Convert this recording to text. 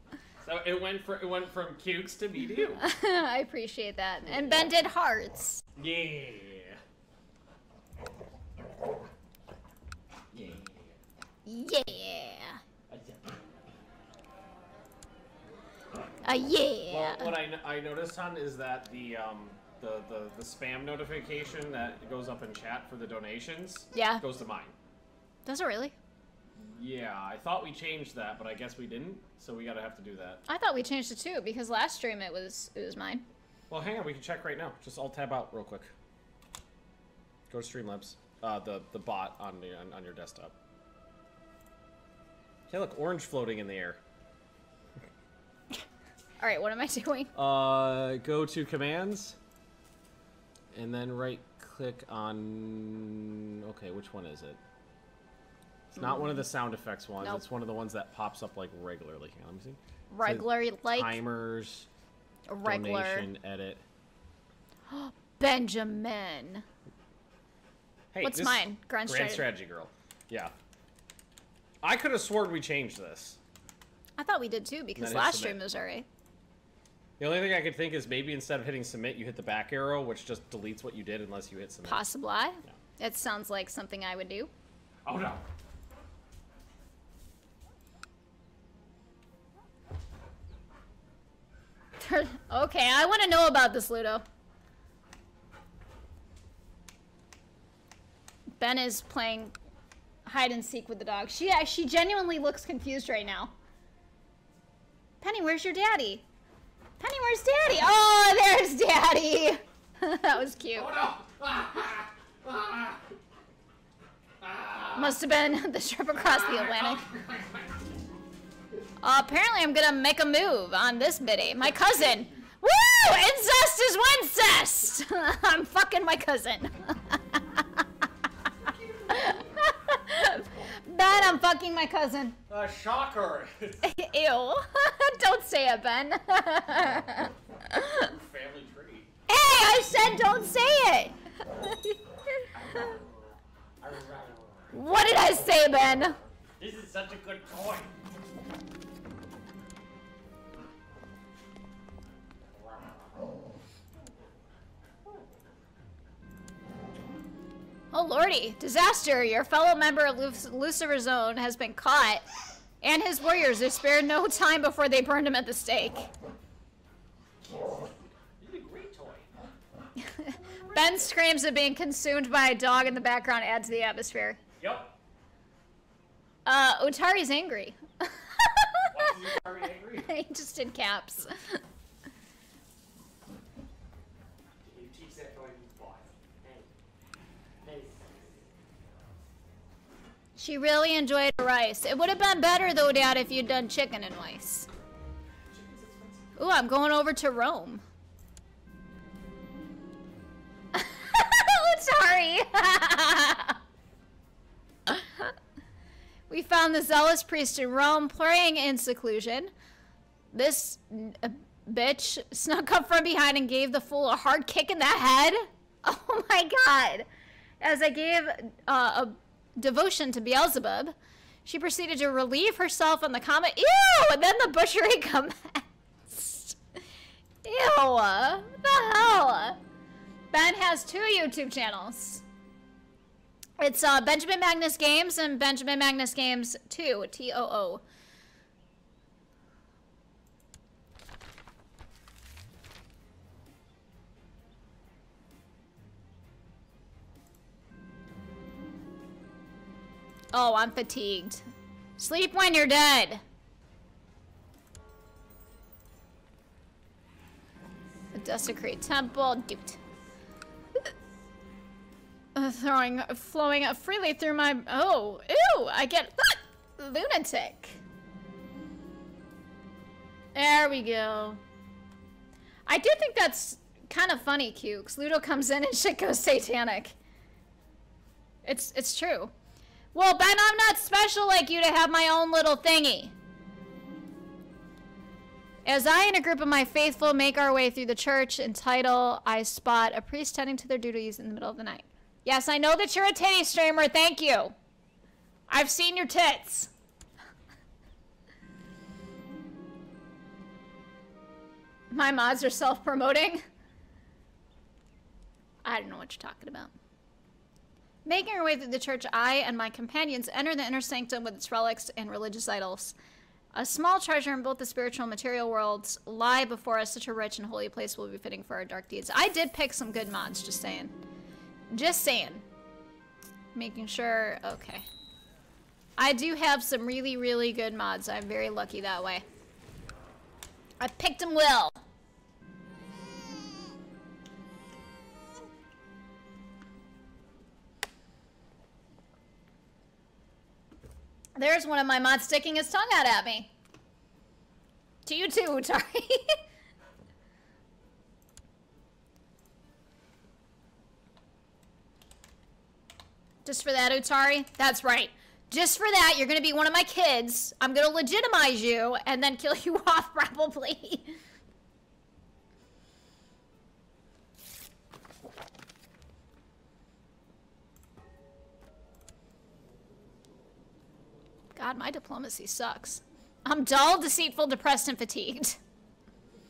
So it went from it went from Cukes to me to. I appreciate that. And Ben did hearts. Yeah. Yeah. Yeah. Uh, yeah. Well, what I, I noticed, hon, is that the um the, the the spam notification that goes up in chat for the donations Yeah. goes to mine. Does it really? Yeah, I thought we changed that, but I guess we didn't. So we gotta have to do that. I thought we changed it too because last stream it was it was mine. Well, hang on, we can check right now. Just I'll tab out real quick. Go to Streamlabs. Uh, the the bot on the on, on your desktop. Hey, look, orange floating in the air. All right, what am I doing? Uh, go to commands, and then right click on. Okay, which one is it? It's not one of the sound effects ones. Nope. It's one of the ones that pops up like regularly. Hang on, let me see. Regular like Timers, regular donation, edit. Benjamin. Hey, What's mine? Grand Grand Strategy. Strategy Girl. Yeah. I could have sworn we changed this. I thought we did too because last stream was alright. The only thing I could think is maybe instead of hitting submit, you hit the back arrow, which just deletes what you did unless you hit submit. Possibly. It sounds like something I would do. Oh no. okay, I want to know about this, Ludo. Ben is playing hide and seek with the dog. She uh, she genuinely looks confused right now. Penny, where's your daddy? Penny, where's daddy? Oh, there's daddy. that was cute. Must have been the trip across the Atlantic. Uh, apparently, I'm gonna make a move on this biddy. My cousin. Woo! Incest is incest. I'm fucking my cousin. Ben, I'm fucking my cousin. Uh, shocker. Ew. don't say it, Ben. hey, Family tree. I said don't say it. what did I say, Ben? This is such a good toy. Oh lordy, disaster! Your fellow member of Luc- Lucifer Zone has been caught, and his warriors are spared no time before they burned him at the stake. This is a great toy. Ben screams of being consumed by a dog in the background add to the atmosphere. Yep. Uh, Utari's angry. Why is he angry? he just did caps. You teach that toy to boy. Hey. Hey. She really enjoyed rice. It would have been better though, Dad, if you'd done chicken and rice. Ooh, I'm going over to Rome. Sorry. we found the zealous priest in Rome praying in seclusion. This uh, bitch snuck up from behind and gave the fool a hard kick in the head. Oh my god. As I gave uh, a devotion to Beelzebub, she proceeded to relieve herself on the comet. Ew! And then the butchery commenced. Ew! What the hell? Ben has two YouTube channels. It's uh, Benjamin Magnus Games and Benjamin Magnus Games 2, T O O. Oh, I'm fatigued. Sleep when you're dead. The Desecrate Temple, Doot. Uh, throwing, flowing freely through my. Oh, ew! I get lunatic. There we go. I do think that's kind of funny, Q. 'cause Ludo comes in and shit goes satanic. It's it's true. Well, Ben, I'm not special like you to have my own little thingy. As I and a group of my faithful make our way through the church in title, I spot a priest tending to their duties in the middle of the night. Yes, I know that you're a titty streamer. Thank you. I've seen your tits. My mods are self promoting. I don't know what you're talking about. Making our way through the church, I and my companions enter the inner sanctum with its relics and religious idols. A small treasure in both the spiritual and material worlds lie before us. Such a rich and holy place will be fitting for our dark deeds. I did pick some good mods, just saying. Just saying. Making sure. Okay. I do have some really, really good mods. I'm very lucky that way. I picked them well. There's one of my mods sticking his tongue out at me. To you too, Utari. Just for that, Utari? That's right. Just for that, you're gonna be one of my kids. I'm gonna legitimize you and then kill you off, probably. God, my diplomacy sucks. I'm dull, deceitful, depressed, and fatigued.